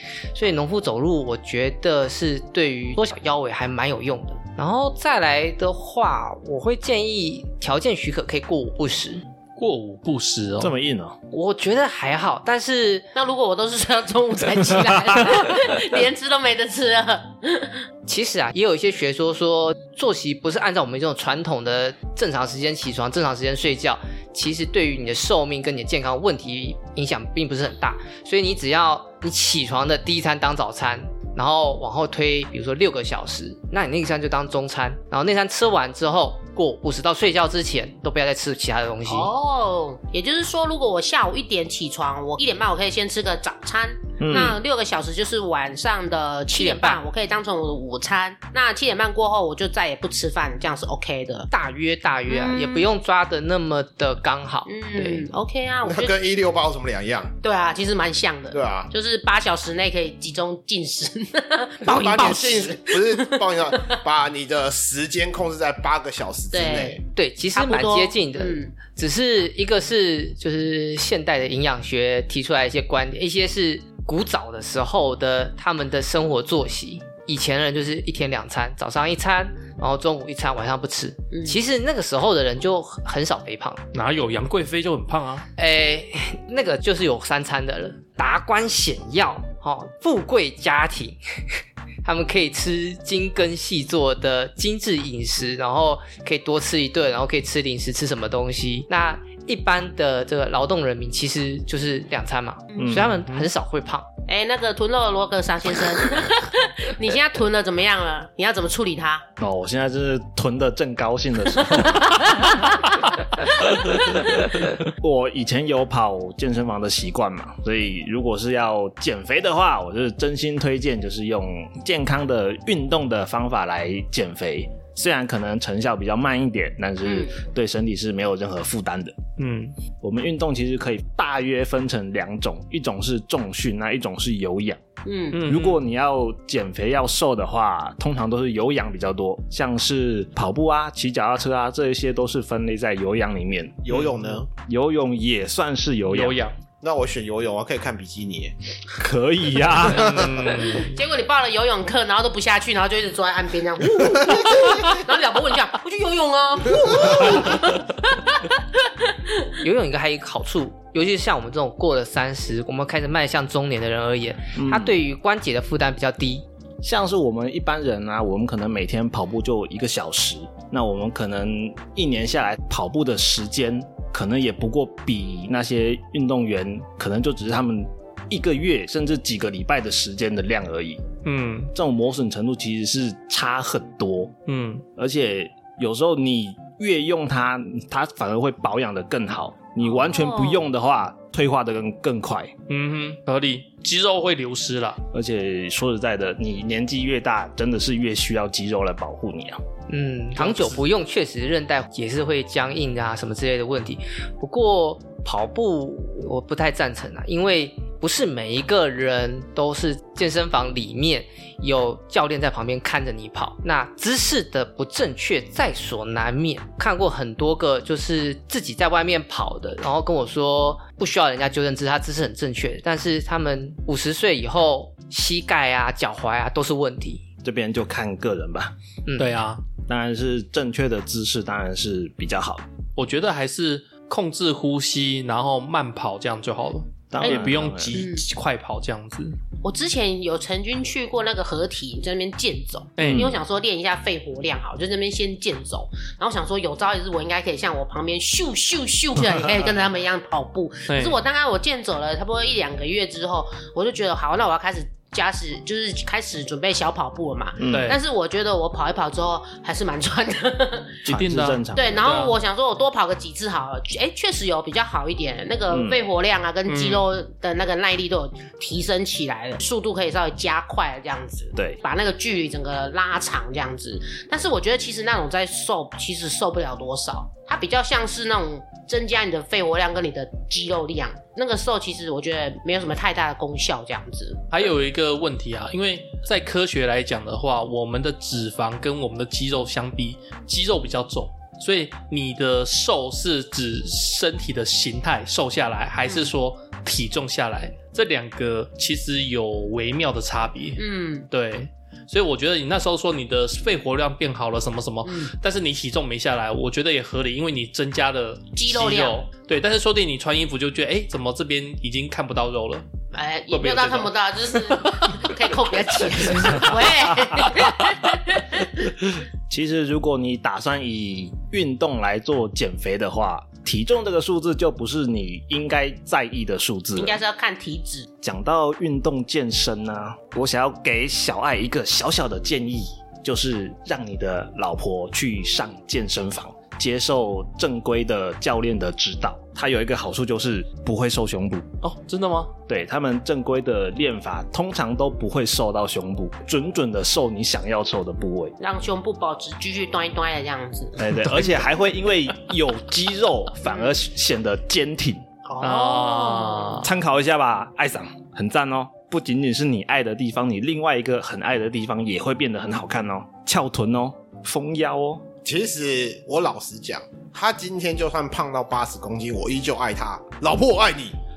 所以农夫走路，我觉得是对于缩小腰围还蛮有用的。然后再来的话，我会建议条件许可可以过午不食，过午不食哦，这么硬哦、我觉得还好，但是那如果我都是睡到中午才起来，连吃都没得吃了，其实啊，也有一些学说说作息不是按照我们这种传统的正常时间起床、正常时间睡觉，其实对于你的寿命跟你的健康问题影响并不是很大。所以你只要你起床的第一餐当早餐，然后往后推，比如说六个小时，那你那一餐就当中餐，然后那餐吃完之后过五十到睡觉之前都不要再吃其他的东西。哦，也就是说，如果我下午一点起床，我一点半我可以先吃个早餐，嗯那六个小时就是晚上的七点半，我可以当成我的午餐。那七点半过后，我就再也不吃饭，这样是 OK 的。大约大约啊，嗯也不用抓的那么的刚好。对嗯，，OK 啊，我那觉得跟一六八有什么两样？对啊，其实蛮像的，对啊，就是八小时内可以集中进食，暴饮把暴你进食，不是暴饮暴食，把你的 时间控制在八个小时之内。对，其实差不蛮多接近的。嗯只是一个是就是现代的营养学提出来一些观点，一些是古早的时候的他们的生活作息。以前人就是一天两餐，早上一餐，然后中午一餐，晚上不吃。嗯其实那个时候的人就很很少肥胖，哪有杨贵妃就很胖啊？哎， 那个就是有三餐的人，达官显要，哦，富贵家庭， 他们可以吃精耕细作的精致饮食，然后可以多吃一顿，然后可以吃零食，吃什么东西？那一般的这个劳动人民其实就是两餐嘛，嗯所以他们很少会胖。 哎、那个囤肉的罗格沙先生， 你现在囤了怎么样了？你要怎么处理它？哦，我现在就是囤的正高兴的时候。 我以前有跑健身房的习惯嘛，所以如果是要减肥的话，我是真心推荐就是用健康的运动的方法来减肥。虽然可能成效比较慢一点，但是嗯对身体是没有任何负担的。嗯，我们运动其实可以大约分成两种，一种是重训，那一种是有氧。嗯嗯如果你要减肥要瘦的话，通常都是有氧比较多，像是跑步啊、骑脚踏车啊，这一些都是分类在有氧里面。游泳呢？游泳也算是有氧，有氧，那我选游泳啊，可以看比基尼。可以啊 呀、嗯，结果你报了游泳课，然后都不下去，然后就一直坐在岸边这样。然后你老婆问你这样，我去游泳啊。游泳一个还有一个好处，尤其是像我们这嗯种过了三十，我们开始迈向中年的人而言，它对于关节的负担比较低。嗯像是我们一般人啊，我们可能每天跑步就一个小时，那我们可能一年下来跑步的时间，可能也不过比那些运动员，可能就只是他们一个月甚至几个礼拜的时间的量而已。嗯这种磨损程度其实是差很多，嗯，而且有时候你越用它，它反而会保养的更好。你完全不用的话，退化的更更快。嗯哼，合理，肌肉会流失啦。而且说实在的，你年纪越大，真的是越需要肌肉来保护你啊。嗯，长久不用，确实韧带也是会僵硬啊，什么之类的问题。不过跑步我不太赞成啊，因为不是每一个人都是健身房里面有教练在旁边看着你跑，那姿势的不正确在所难免。看过很多个就是自己在外面跑的，然后跟我说不需要人家纠正姿势，他姿势很正确，但是他们五十岁以后膝盖啊、脚踝啊都是问题。这边就看个人吧，嗯，对啊，当然是正确的姿势当然是比较好。我觉得还是控制呼吸，然后慢跑这样就好了，当然哎也不当用然急嗯急快跑这样子。我之前有曾经去过那个合体，在那边健走，哎因为我嗯想说练一下肺活量，好，我就在那边先健走。然后想说有朝一日我应该可以像我旁边咻咻咻这样，也可以跟着他们一样跑步。可对是我大概我健走了差不多一两个月之后，我就觉得好，那我要开始加时，就是开始准备小跑步了嘛。嗯对但是我觉得我跑一跑之后还是蛮喘的， 一定喘的是呃正常的对。然后我想说，我多跑个几次好了，哎，确实有比较好一点，那个嗯肺活量啊，跟肌肉的那个耐力都有提升起来了，速度可以稍微加快了这样子。对把那个距离整个拉长这样子。但是我觉得其实那种在瘦，其实瘦不了多少，它比较像是那种增加你的肺活量跟你的肌肉量。那个瘦其实我觉得没有什么太大的功效这样子。还有一个问题啊，因为在科学来讲的话，我们的脂肪跟我们的肌肉相比，肌肉比较重，所以你的瘦是指身体的形态瘦下来，还是说体重下来？这两个其实有微妙的差别。嗯对，所以我觉得你那时候说你的肺活量变好了什么什么，嗯，但是你体重没下来，我觉得也合理，因为你增加了肌肉量对，但是说不定你穿衣服就觉得，哎，怎么这边已经看不到肉了？哎，会也不没有会有到这种看不到，就是可以扣比较起来。喂，其实，如果你打算以运动来做减肥的话，体重这个数字就不是你应该在意的数字了。应该是要看体脂。讲到运动健身呢、我想要给小爱一个小小的建议，就是让你的老婆去上健身房，接受正规的教练的指导。它有一个好处就是不会瘦胸部。哦，真的吗？对他们正规的练法，通常都不会瘦到胸部，准准的瘦你想要瘦的部位。哎让胸部保持继续端一端的这样子，对对，而且还会因为有肌肉，反而显得坚挺。哦啊，参考一下吧，爱赏很赞哦。不仅仅是你爱的地方，你另外一个很爱的地方也会变得很好看哦，翘臀哦，丰腰哦。其实我老实讲，他今天就算胖到八十公斤，我依旧爱他。老婆，我爱你。